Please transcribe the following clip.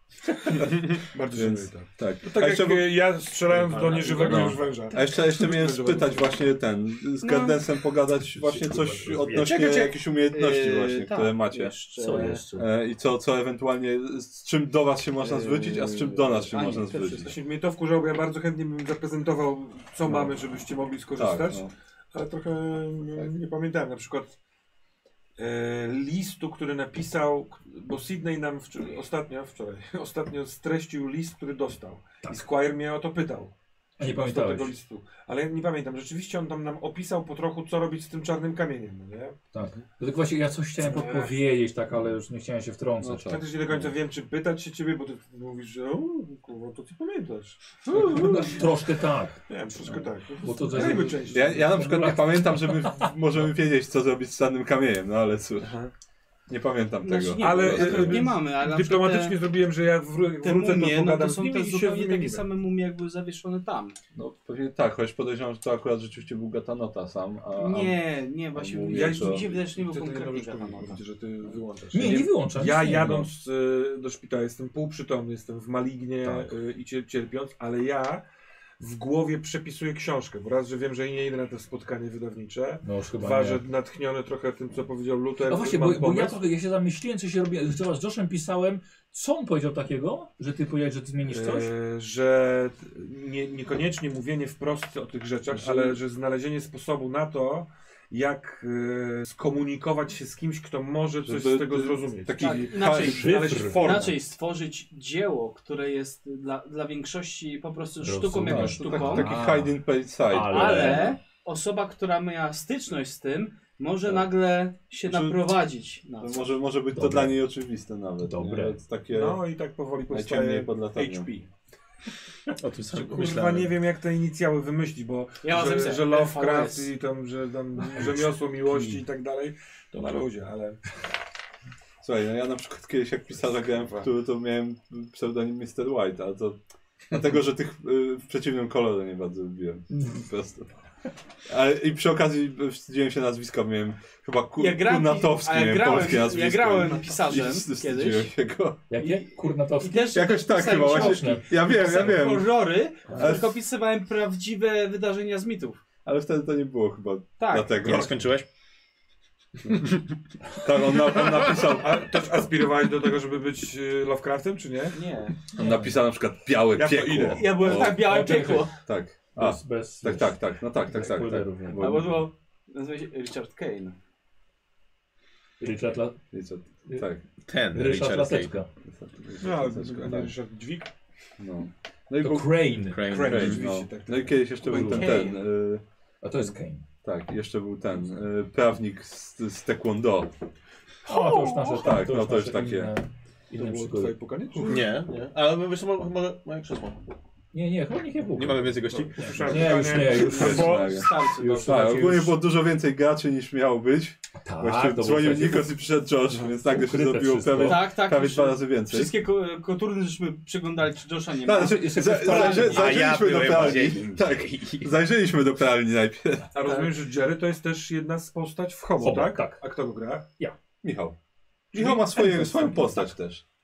Bardzo Więc- szanuję tak. Tak. No a tak jeszcze, jak e, ja strzelałem w do nieżywego No. już węża. a jeszcze, jeszcze miałem Żeby- spytać właśnie ten, z No. Gardensem pogadać właśnie coś Kurwa, odnośnie czekaj, czekaj. jakichś umiejętności Yy, właśnie, tak, które macie. Jeszcze. Co jeszcze? E, I co, co ewentualnie, z czym do was się można zwrócić, a z czym do nas się Yy, Tak, Ani, można to zwrócić. Właśnie mnie to wkurzało, bo ja bardzo chętnie bym zaprezentował, co mamy, żebyście mogli skorzystać, No. Tak, no. Tak. ale trochę mm, nie pamiętałem. Na przykład e, listu, który napisał, k- bo Sydney nam wczor- ostatnio, wczoraj, ostatnio streścił list, który dostał. Tak. I Squire mnie o to pytał. A nie dostał tego pamiętałeś. listu. Ale ja nie pamiętam, rzeczywiście on tam nam opisał po trochu, co robić z tym czarnym kamieniem, no nie? Tak. Tylko właśnie ja coś chciałem podpowiedzieć, tak, ale już nie chciałem się No wtrącać. tak. Ja też nie do końca wiem, czy pytać się ciebie, bo ty mówisz, że o, kurwa, to ty pamiętasz. Troszkę tak. Nie wiem, wszystko tak. Bo to Dajmy za- część. Ja, ja na przykład nie pamiętam, że my w- możemy wiedzieć, co zrobić z czarnym kamieniem, no ale cóż, Aha. nie pamiętam Znaczy, tego. nie, Ale, ale e, nie mamy, ale na przykład Dyplomatycznie zrobiłem, że ja wró- te, te wrócę mumie, no to do pogadam z są nimi te i się zupełnie wymienimy. takie same mumie, jak były zawieszone tam. No pewnie tak, choć podejrzewam, że to akurat rzeczywiście był Gatanota sam, a... Nie, nie, właśnie mumie ja to- mi się wydaje, że nie było Ty tego konkretnie robisz, Gatanota. że ty wyłączasz. Nie, nie wyłączam. Ja nic nie jadąc y, do szpitala jestem półprzytomny, jestem w malignie Tak. y, i cier- cierpiąc, ale ja w głowie przepisuję książkę, bo raz, że wiem, że nie idę na to spotkanie wydawnicze, No już chyba dwa, nie. że natchniony trochę tym, co powiedział Luther, No właśnie, mam bo, bo ja pomysł. trochę ja się zamyśliłem, co się robię. Chyba z Joshem pisałem, co on powiedział takiego, że ty powiedziałeś, że ty zmienisz coś. E, że nie, niekoniecznie mówienie wprost o tych rzeczach, Że- ale że znalezienie sposobu na to, jak e, skomunikować się z kimś, kto może coś Żeby z tego ty- zrozumieć. taki Tak, inaczej. hybrid- Znaleźć formę. Inaczej stworzyć dzieło, które jest dla, dla większości po prostu sztuką Rozumiem. Tak, jako to sztuką, Taki, taki hide in plain sight. Ale- ale osoba, która miała styczność z tym, może Tak. nagle się Znaczy, Że- naprowadzić na To coś. No, może, może być to Dobre. dla niej oczywiste nawet. Dobre. Nie? To Takie No i tak powoli najciemniej powstaje pod latarnią. HP. O tym samym Kurwa, pomyślałem. nie wiem jak te inicjały wymyślić, bo Ja mam że, zapisane że Lovecraft LVS. i tam, że tam rzemiosło miłości i tak dalej, to na ludzie, ale Słuchaj, no ja na przykład kiedyś jak pisarza grałem w który to miałem pseudonim Mr. White, ale to dlatego, że tych y, w przeciwnym kolorze nie bardzo lubiłem. Po prostu. Ale, I przy okazji y, wstydziłem się nazwiska, miałem chyba ku, Ja grałem, Kurnatowski, a ja miałem grałem, polskie nazwisko. ja grałem I pisarzem wst- wstydziłem kiedyś. się go. Jakie? I Kurnatowski. też Jakoś tak pisałem chyba książki. właśnie. Ja wiem, ja Pisałem wiem. horrory, Ale- tylko pisywałem prawdziwe wydarzenia z mitów. Ale wtedy to nie było chyba Tak. dlatego. Nie no, skończyłeś? Tak, on, na, on napisał a, też aspirowałeś do tego, żeby być y, Lovecraftem, czy nie? Nie. On napisał na przykład białe Ja to piekło. idę. Ja byłem O, tak białe o, czekaj. piekło. Tak. A, Bez, bez, tak, tak, tak, no tak, tak, bez tak. tak. spoilerów, nie? Bo- Albo było, nazywa się Richard Kane. Richard, La, Richard, tak. Ten, Richard Richard Clayton. Laseczka. No, Richard, Richard, tak. Ryszard Dźwig. No. No i To był Crane. Crane. Crane, Crane, oczywiście, no. tak, tak. no i kiedyś jeszcze był ten, ten y, A to jest Kane. tak, jeszcze był ten, y, prawnik z, z taekwondo. O, to już nasze, tak, już no to już nasze takie- Inne, To inne było przygody. twoje pukanie? Nie, nie. Ale wiesz, co, może moje krzesło. Nie, nie, chyba niech je Nie puknie. mamy więcej gości? Usłyszałem Nie, już pukanie. nie, już Wiesz, Bo- Maria. Starczy, Już Tak, macie ogólnie No już- było dużo więcej graczy niż miało być. Tak, to Właśnie było dzwonił takie- Nikos i przyszedł Josh, więc tak to się Ukryte zrobiło wszystko. prawie, Tak, tak. prawie już dwa razy więcej. Wszystkie ko- koturny żeśmy przeglądali, czy Josha nie ma. Tak, znaczy, za, Jeszcze za, ktoś za, pralni. A ja zajrzeliśmy do byłem pralni. dzień. Tak, zajrzeliśmy do pralni najpierw. A rozumiem, że Jerry to jest też jedna z postać w Hobo, Hobo, tak? tak. A kto go gra? Michał. Michał ma swoje, swoją postać też.